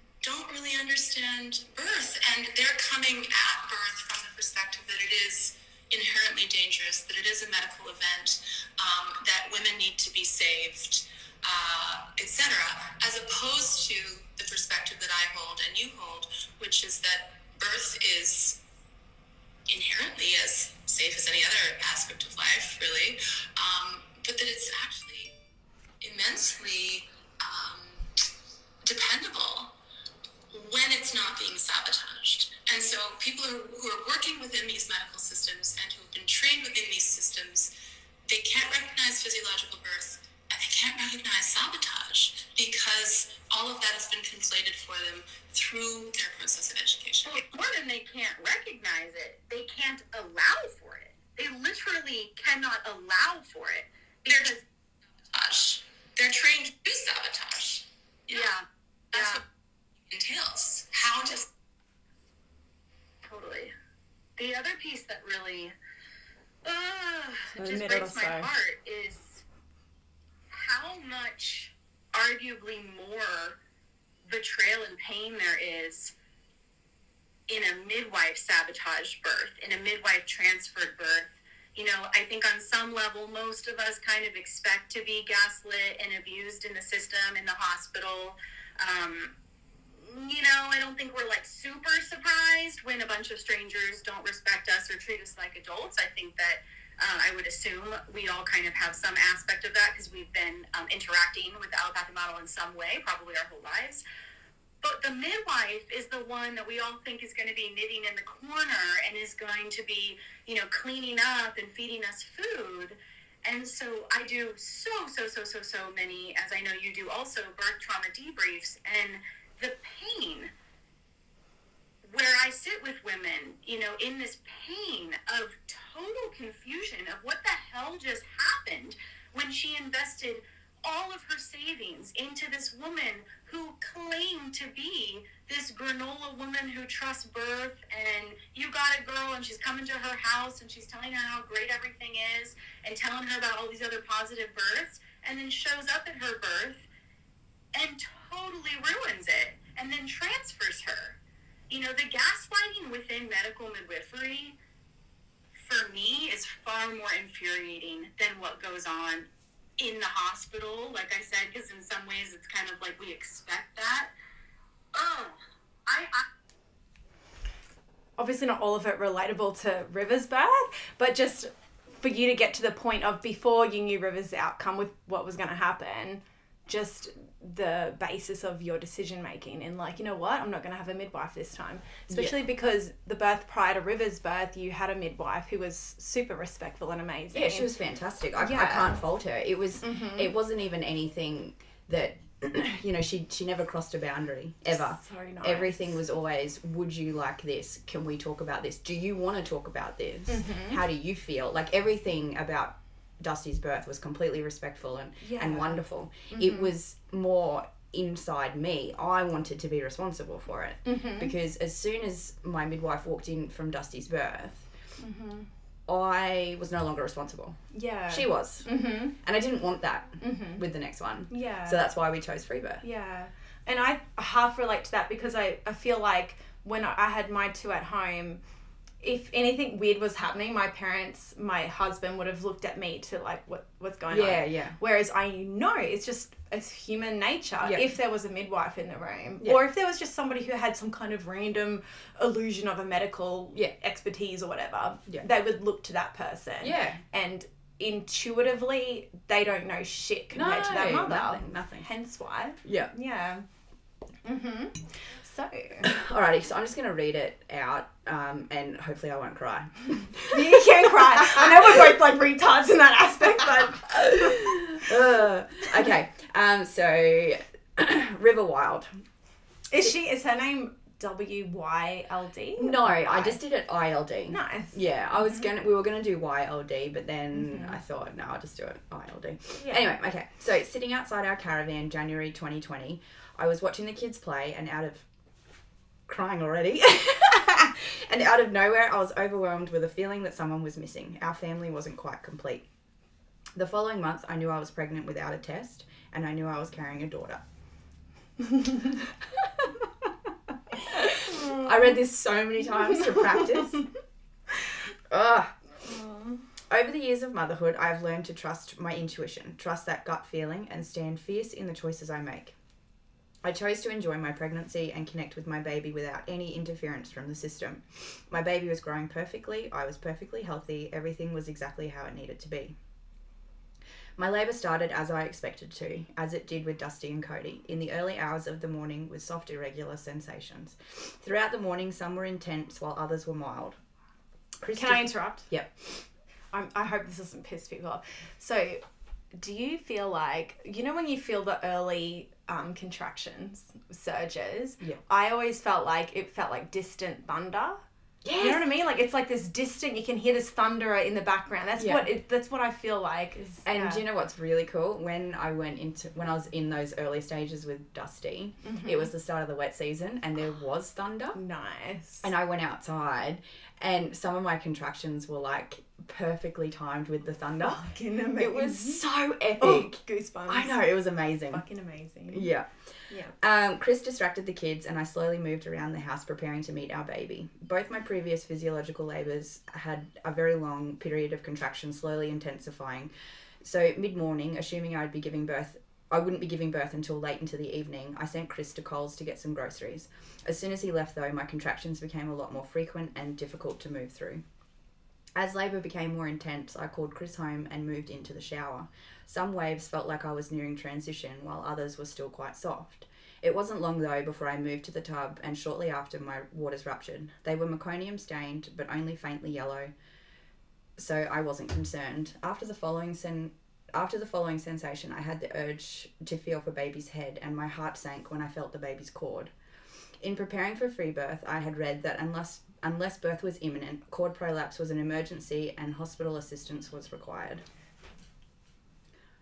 don't really understand birth, and they're coming at birth from the perspective that it is inherently dangerous, that it is a medical event, um, that women need to be saved, uh, etc., as opposed to the perspective that I hold and you hold, which is that birth is inherently as safe as any other aspect of life, really, um, but that it's actually immensely um, dependable when it's not being sabotaged. And so people who, who are working within these medical systems and who have been trained within these systems, they can't recognize physiological birth and they can't recognize sabotage because all of that has been conflated for them through their process of education. More than they can't recognize it, they can't allow for it. They literally cannot allow for it because Sabotage. They're trained to do sabotage. yeah, That's yeah, what it entails. How to totally. The other piece that really uh, just breaks my heart is how much, arguably more, betrayal and pain there is in a midwife sabotaged birth, in a midwife transferred birth. You know, I think on some level, most of us kind of expect to be gaslit and abused in the system, in the hospital. Um, you know, I don't think we're like super surprised when a bunch of strangers don't respect us or treat us like adults. I think that uh, I would assume we all kind of have some aspect of that because we've been um, interacting with the allopathic model in some way, probably our whole lives. But the midwife is the one that we all think is going to be knitting in the corner and is going to be, you know, cleaning up and feeding us food. And so I do so, so, so, so, so many, as I know you do also, birth trauma debriefs. And the pain where I sit with women, you know, in this pain of total confusion of what the hell just happened when she invested all of her savings into this woman who claimed to be this granola woman who trusts birth and you got a girl and she's coming to her house and she's telling her how great everything is and telling her about all these other positive births and then shows up at her birth and totally ruins it and then transfers her. You know, the gaslighting within medical midwifery for me is far more infuriating than what goes on in the hospital, like I said, because in some ways it's kind of like we expect that. Oh, I, I obviously not all of it relatable to River's birth, but just for you to get to the point of before you knew River's outcome with what was going to happen, just the basis of your decision making and like you know what i'm not going to have a midwife this time especially because the birth prior to river's birth you had a midwife who was super respectful and amazing Yeah, she was fantastic. I, I can't fault her. It was. It wasn't even anything that. You know, she she never crossed a boundary ever. So nice. Everything was always, would you like this? Can we talk about this? Do you want to talk about this? Mm-hmm. How do you feel? Like everything about Dusty's birth was completely respectful and, and Yeah. Mm-hmm. wonderful. It was more inside me. I wanted to be responsible for it Mm-hmm. because as soon as my midwife walked in from Dusty's birth, Mm-hmm. I was no longer responsible. yeah She was. mm-hmm. And I didn't want that Mhm. with the next one. yeah So that's why we chose free birth. Yeah. And I half relate to that because I, I feel like when I had my two at home, if anything weird was happening, my parents, my husband would have looked at me to like, what what's going on? Yeah, yeah. Whereas I know it's just it's human nature. Yeah. If there was a midwife in the room, Yeah. or if there was just somebody who had some kind of random illusion of a medical Yeah. expertise or whatever, Yeah. they would look to that person. Yeah. And intuitively, they don't know shit compared to their No, mother. nothing, nothing. Hence why. Yeah. Yeah. Mm-hmm. So Alrighty, so I'm just going to read it out um, and hopefully I won't cry. you can't cry. I know we're both like retards in that aspect, but Uh, okay, um, so River Wild. is she? Is her name W Y L D? No, I just did it ILD. nice. Yeah, I was gonna. We were gonna do YLD, but then I thought, no, I'll just do it ILD. Yeah. Anyway, okay. So sitting outside our caravan, January 2020, I was watching the kids play, and out of crying already, and out of nowhere, I was overwhelmed with a feeling that someone was missing. Our family wasn't quite complete. The following month, I knew I was pregnant without a test, and I knew I was carrying a daughter. I read this so many times to practice. Ugh. Over the years of motherhood, I've learned to trust my intuition, trust that gut feeling, and stand fierce in the choices I make. I chose to enjoy my pregnancy and connect with my baby without any interference from the system. My baby was growing perfectly, I was perfectly healthy, everything was exactly how it needed to be. My labour started as I expected to, as it did with Dusty and Cody, in the early hours of the morning with soft, irregular sensations. Throughout the morning, some were intense while others were mild. Can I interrupt? Yep. I'm, I hope this doesn't piss people off. So, do you feel like you know when you feel the early um, contractions surges? Yeah. I always felt like it felt like distant thunder. Yeah. You know what I mean? Like it's like this distant. You can hear this thunder in the background. That's Yeah. what it, that's what I feel like. Is, And yeah. do you know what's really cool? When I went into when I was in those early stages with Dusty, Mm-hmm. it was the start of the wet season and there was thunder. nice. And I went outside and some of my contractions were like perfectly timed with the thunder. Fucking amazing. It was so epic. oh, goosebumps. I know, it was amazing. Fucking amazing. Yeah. Yeah. Um, Chris distracted the kids, and I slowly moved around the house preparing to meet our baby. Both my previous physiological labours had a very long period of contraction, slowly intensifying. So, mid morning, assuming I'd be giving birth, I wouldn't be giving birth until late into the evening, I sent Chris to Coles to get some groceries. As soon as he left, though, my contractions became a lot more frequent and difficult to move through. As labour became more intense, I called Chris home and moved into the shower. Some waves felt like I was nearing transition, while others were still quite soft. It wasn't long though before I moved to the tub, and shortly after my waters ruptured. They were meconium stained, but only faintly yellow, so I wasn't concerned. After the following sen- after the following sensation, I had the urge to feel for baby's head, and my heart sank when I felt the baby's cord. In preparing for free birth, I had read that unless unless birth was imminent, cord prolapse was an emergency and hospital assistance was required.